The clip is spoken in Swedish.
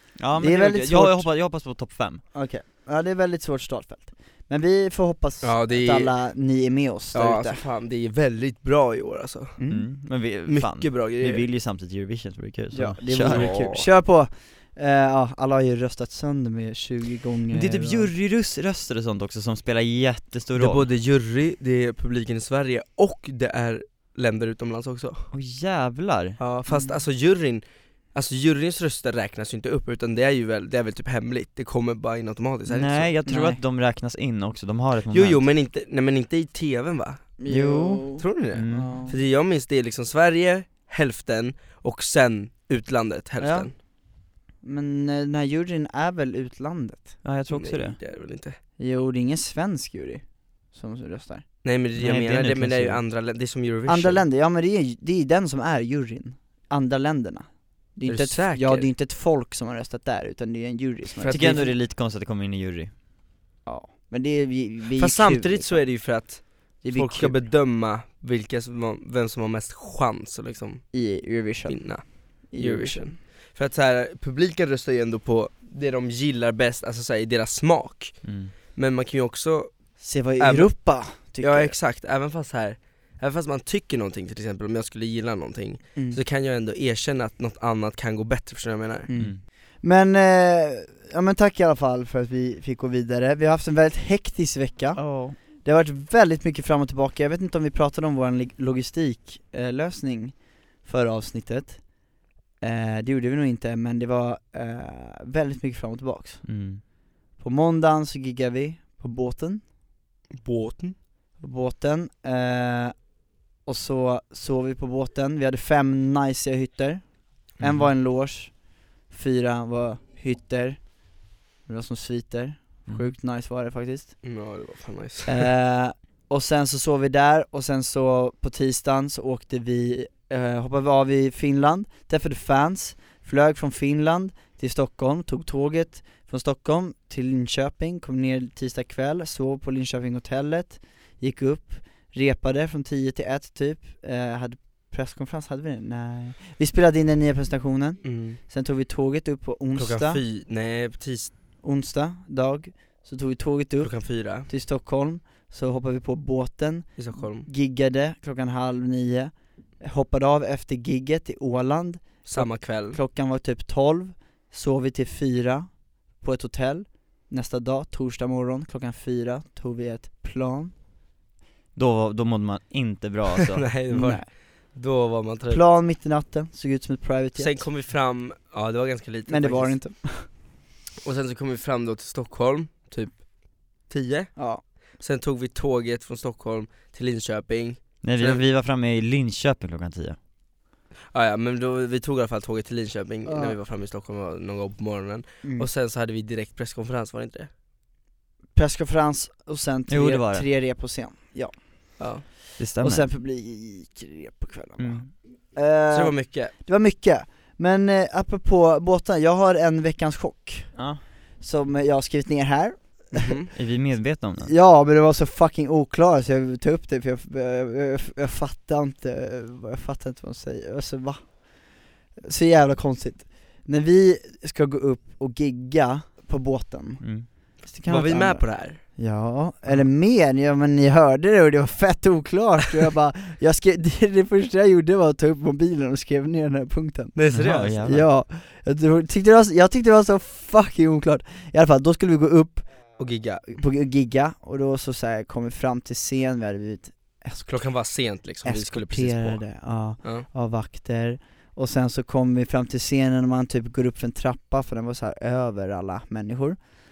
Ja Det är väldigt jag, jag, svårt. hoppas, jag hoppas på topp 5 Okej, ja det är väldigt svårt startfält. Men vi får hoppas Ja det att är, alla ni är med oss ja där alltså ute. fan det är väldigt bra i år alltså Mm. mm. Men vi, Mycket fan, bra vi grejer vill ju samtidigt Eurovision, så det blir kul så Ja, det kör. vore Ja. kul. Kör på! Eh, ja, alla har ju röstat sönder med 20 gånger Men det är typ och- juryröster och sånt också som spelar jättestor Det är roll både jury, det är publiken i Sverige och det är länder utomlands också Åh jävlar Ja fast Mm. alltså juryn, alltså juryns röster räknas ju inte upp utan det är ju väl, det är väl typ hemligt, det kommer bara in automatiskt, är det Nej inte jag tror Nej. att de räknas in också, de har ett så? moment Jo jo men inte, nej men inte i tvn va? Jo. Tror ni det? Mm. Ja. För det jag minns det är liksom Sverige, hälften, och sen utlandet, hälften Men eh, den här juryn är väl utlandet? Ja jag tror också nej, det det är det väl inte Jo, det är ingen svensk jury som röstar. Nej men det jag Nej, det är menar det, men det är ju utlandsjury. andra länder, det är som Eurovision Andra länder, ja men det är ju det är den som är juryn. Andra länderna. Det Är är, du inte ett, säker? ja, det är inte ett folk som har röstat där, utan det är en jury som har För Jag att röstat. tycker vi- ändå det är lite konstigt att det kommer in i jury Ja. Men det är, vi, vi Fast samtidigt så är det ju för att det blir folk ska kul bedöma vilka som, har- vem som har mest chans att liksom i Eurovision. vinna I Eurovision. För att så här, publiken röstar ju ändå på det de gillar bäst, alltså så här, i deras smak mm. Men man kan ju också, Se vad Även- Europa tycker. ja exakt, även fast här Även fast man tycker någonting till exempel, om jag skulle gilla någonting, Mm. så kan jag ändå erkänna att något annat kan gå bättre, förstår du vad jag menar? Mm. Mm. Men, eh, ja men tack i alla fall för att vi fick gå vidare. Vi har haft en väldigt hektisk vecka. Det har varit väldigt mycket fram och tillbaka, jag vet inte om vi pratade om vår logistiklösning förra avsnittet eh, Det gjorde vi nog inte, men det var eh, väldigt mycket fram och tillbaks Mm. På måndagen så giggade vi på båten, Båten? på båten eh, Och så sov vi på båten, vi hade fem najsiga hytter En var en loge, fyra var hytter Det var som sviter, Mm. sjukt nice var det faktiskt Ja det var fan nice Eh, och sen så sov vi där och sen så på tisdagen så åkte vi, eh, hoppade vi av i Finland, träffade fans, flög från Finland till Stockholm, tog tåget från Stockholm till Linköping, kom ner tisdag kväll, sov på Linköping hotellet, gick upp, repade från 10 till 1 typ, eh, hade presskonferens, hade vi det? Nej. Vi spelade in den nya presentationen, mm. sen tog vi tåget upp på Klockan onsdag, fyra, nej tis, onsdag dag, så tog vi tåget upp klockan fyra till Stockholm, så hoppade vi på båten, i Stockholm Mm. giggade klockan halv nio, hoppade av efter gigget i Åland, Samma kväll, klockan var typ tolv, sov vi till fyra på ett hotell, nästa dag, torsdag morgon, klockan fyra, tog vi ett plan. Då, var- då mådde man inte bra alltså nej, det var, Nej. då var man trött Plan mitt i natten, såg ut som ett private Typ. Sen jet. kom vi fram, ja det var ganska lite Men det var det faktiskt. inte. Och sen så kom vi fram då till Stockholm, typ 10 Ja. Sen tog vi tåget från Stockholm till Linköping Nej vi, vi var framme i Linköping klockan 10 ah, ja men då, vi tog i alla fall tåget till Linköping Ja. när vi var framme i Stockholm och någon gång på morgonen Mm. Och sen så hade vi direkt presskonferens, var det inte det? Presskonferens och sen tre, Jo, det var det. tre rep på scen. Ja. Ja, Det stämmer Och sen publikrep på kvällen. mm. Eh, så det var mycket det var mycket. Men eh, apropå båtar, jag har en veckans chock ja. som jag har skrivit ner här. Mhm. Är vi medvetna om det? Ja men det var så fucking oklar så jag vill ta upp det för jag, jag, jag, jag fattar inte, jag fattar inte vad de säger, alltså va? Så jävla konstigt. När vi ska gå upp och gigga på båten, Mm. så Var vi med på det här? Ja, eller mer, ja men ni hörde det och det var fett oklart och jag bara, jag skrev, det, det första jag gjorde var att ta upp mobilen och skrev ner den här punkten Nej Jaha, seriöst? jävlar. Ja, jag tror- tyckte det var, så- jag tyckte det var så fucking oklart I alla fall, då skulle vi gå upp Och gigga, på gigga och då så, så här, kom vi fram till scen, vi hade blivit klockan var sent liksom, vi skulle precis på eskorterade ja, Ja. av vakter och sen så kom vi fram till scenen och man typ går upp för en trappa för den var så här över alla människor